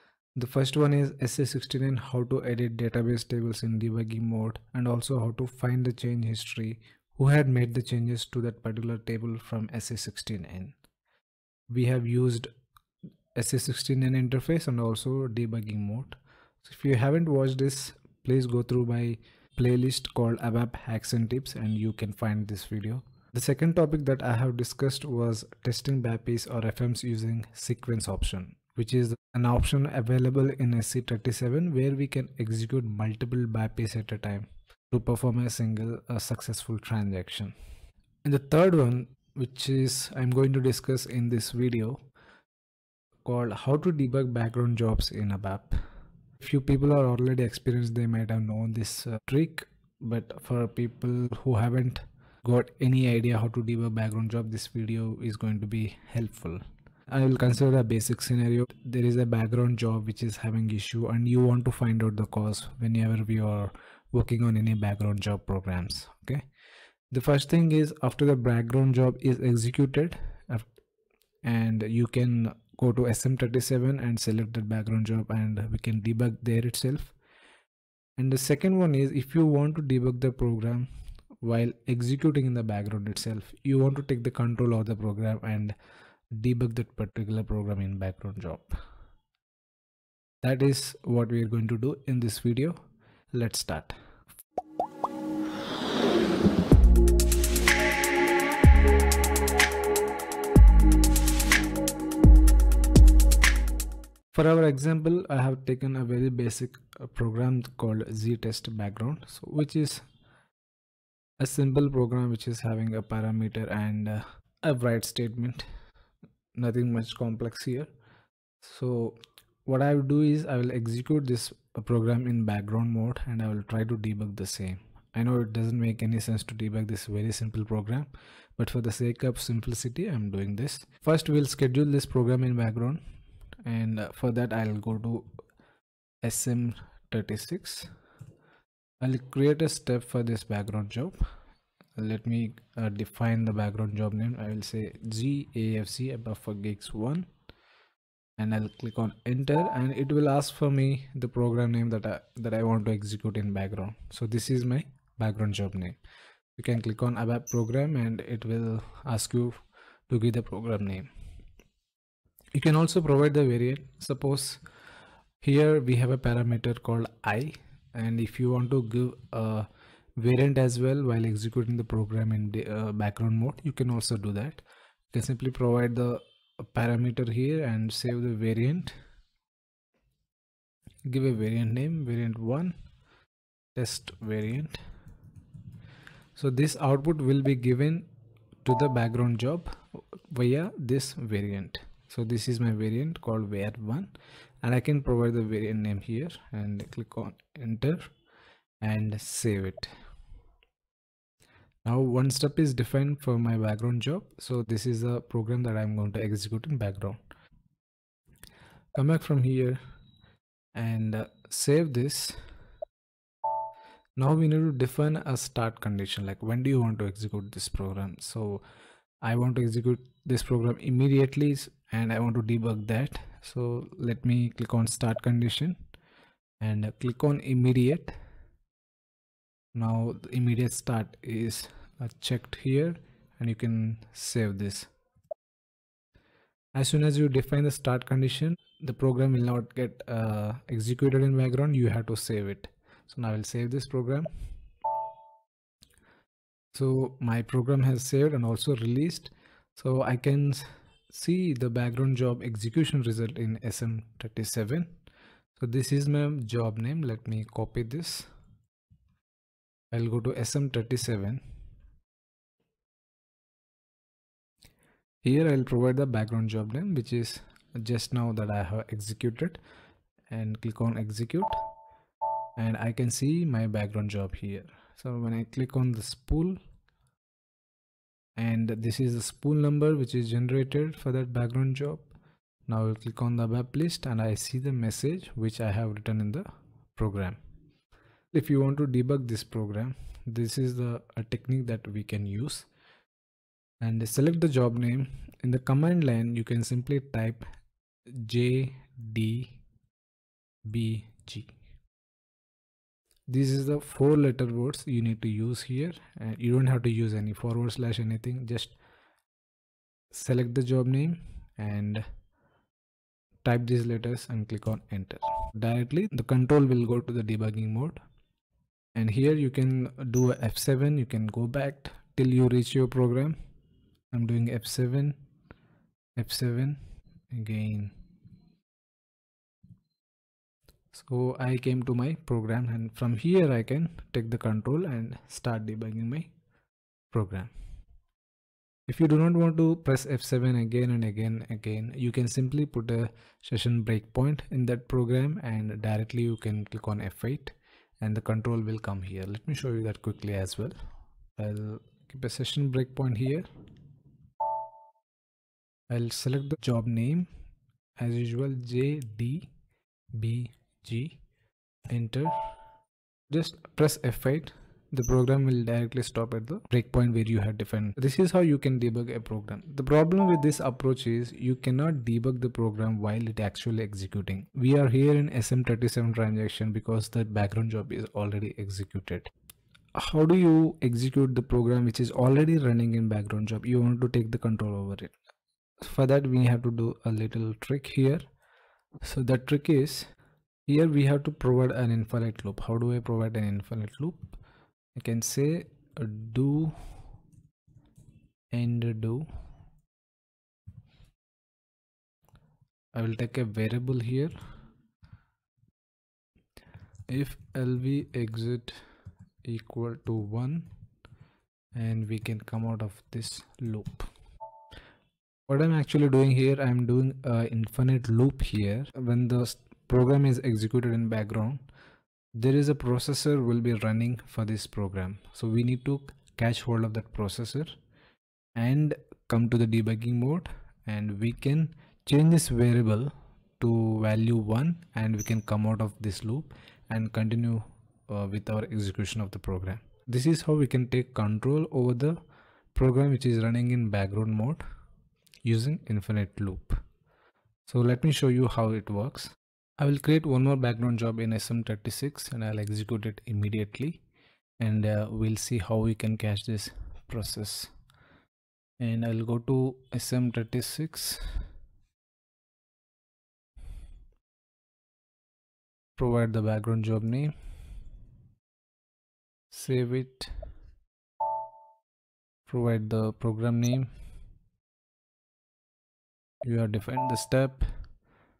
The first one is SA69 how to edit database tables in debugging mode and also how to find the change history who had made the changes to that particular table from SE16N. We have used SE16N interface and also debugging mode. So if you haven't watched this, please go through my playlist called ABAP Hacks and Tips and you can find this video. The second topic that I have discussed was testing BAPIs or FMs using sequence option, which is an option available in SE37 where we can execute multiple BAPIs at a time to perform a single a successful transaction. And the third one, which is I'm going to discuss in this video called how to debug background jobs in ABAP. Few people are already experienced, they might have known this uh, trick, but for people who haven't got any idea how to debug a background job, this video is going to be helpful. I will consider a basic scenario. There is a background job which is having issue and you want to find out the cause whenever we are working on any background job programs. Okay. The first thing is after the background job is executed and you can go to SM37 and select the background job and we can debug there itself. And the second one is if you want to debug the program while executing in the background itself, you want to take the control of the program and debug that particular program in background job. That is what we are going to do in this video. Let's start. For our example, I have taken a very basic uh, program called ztest background, so which is a simple program which is having a parameter and uh, a write statement. Nothing much complex here. So what I will do is I will execute this uh, program in background mode and I will try to debug the same. I know it doesn't make any sense to debug this very simple program, but for the sake of simplicity, I'm doing this. First, we'll schedule this program in background and uh, for that I'll go to SM36 I'll create a step for this background job. Let me uh, define the background job name. I will say GAFC for gigs 1 and I'll click on enter and it will ask for me the program name that I, that I want to execute in background. So this is my background job name. You can click on ABAP program and it will ask you to give the program name you can also provide the variant suppose here we have a parameter called i and if you want to give a variant as well while executing the program in the uh, background mode you can also do that. You can simply provide the parameter here and save the variant. Give a variant name variant 1 test variant. So this output will be given to the background job via this variant so this is my variant called var1 and i can provide the variant name here and click on enter and save it. Now one step is defined for my background job. So this is the program that i'm going to execute in background. Come back from here and uh, save this. Now we need to define a start condition like when do you want to execute this program? So i want to execute this program immediately and I want to debug that. So let me click on start condition and click on immediate. Now the immediate start is uh, checked here and you can save this. As soon as you define the start condition the program will not get uh, executed in background. You have to save it. So now I will save this program so my program has saved and also released. So I can see the background job execution result in SM37 so this is my job name. Let me copy this. I'll go to SM37 here I'll provide the background job name which is just now that I have executed and click on execute. And I can see my background job here so when I click on the spool and this is the spool number which is generated for that background job. Now I'll click on the web list and I see the message which I have written in the program. If you want to debug this program this is the a technique that we can use. And select the job name. In the command line you can simply type jdbg this is the four letter words you need to use here. And you don't have to use any forward slash anything. Just select the job name and type these letters and click on enter. Directly the control will go to the debugging mode. And here you can do f7 you can go back till you reach your program. I'm doing f7 f7 again so i came to my program and from here i can take the control and start debugging my program if you do not want to press F7 again and again again, you can simply put a session breakpoint in that program and directly you can click on F8 and the control will come here. Let me show you that quickly as well. I'll keep a session breakpoint here. I'll select the job name as usual JDBG enter just press F8 the program will directly stop at the breakpoint where you have defined. This is how you can debug a program. The problem with this approach is you cannot debug the program while it actually executing. We are here in SM37 transaction because the background job is already executed. How do you execute the program which is already running in background job? You want to take the control over it. For that we have to do a little trick here. So the trick is here we have to provide an infinite loop. How do I provide an infinite loop? I can say do and do I will take a variable here if lv exit equal to 1 and we can come out of this loop what I'm actually doing here I'm doing an infinite loop here when the program is executed in background there is a processor will be running for this program. So we need to catch hold of that processor and come to the debugging mode and we can change this variable to value 1 and we can come out of this loop and continue uh, with our execution of the program. This is how we can take control over the program which is running in background mode using infinite loop. So let me show you how it works I will create one more background job in SM36 and I'll execute it immediately. And uh, we'll see how we can cache this process. And I'll go to SM36 provide the background job name. Save it. Provide the program name. You have defined the step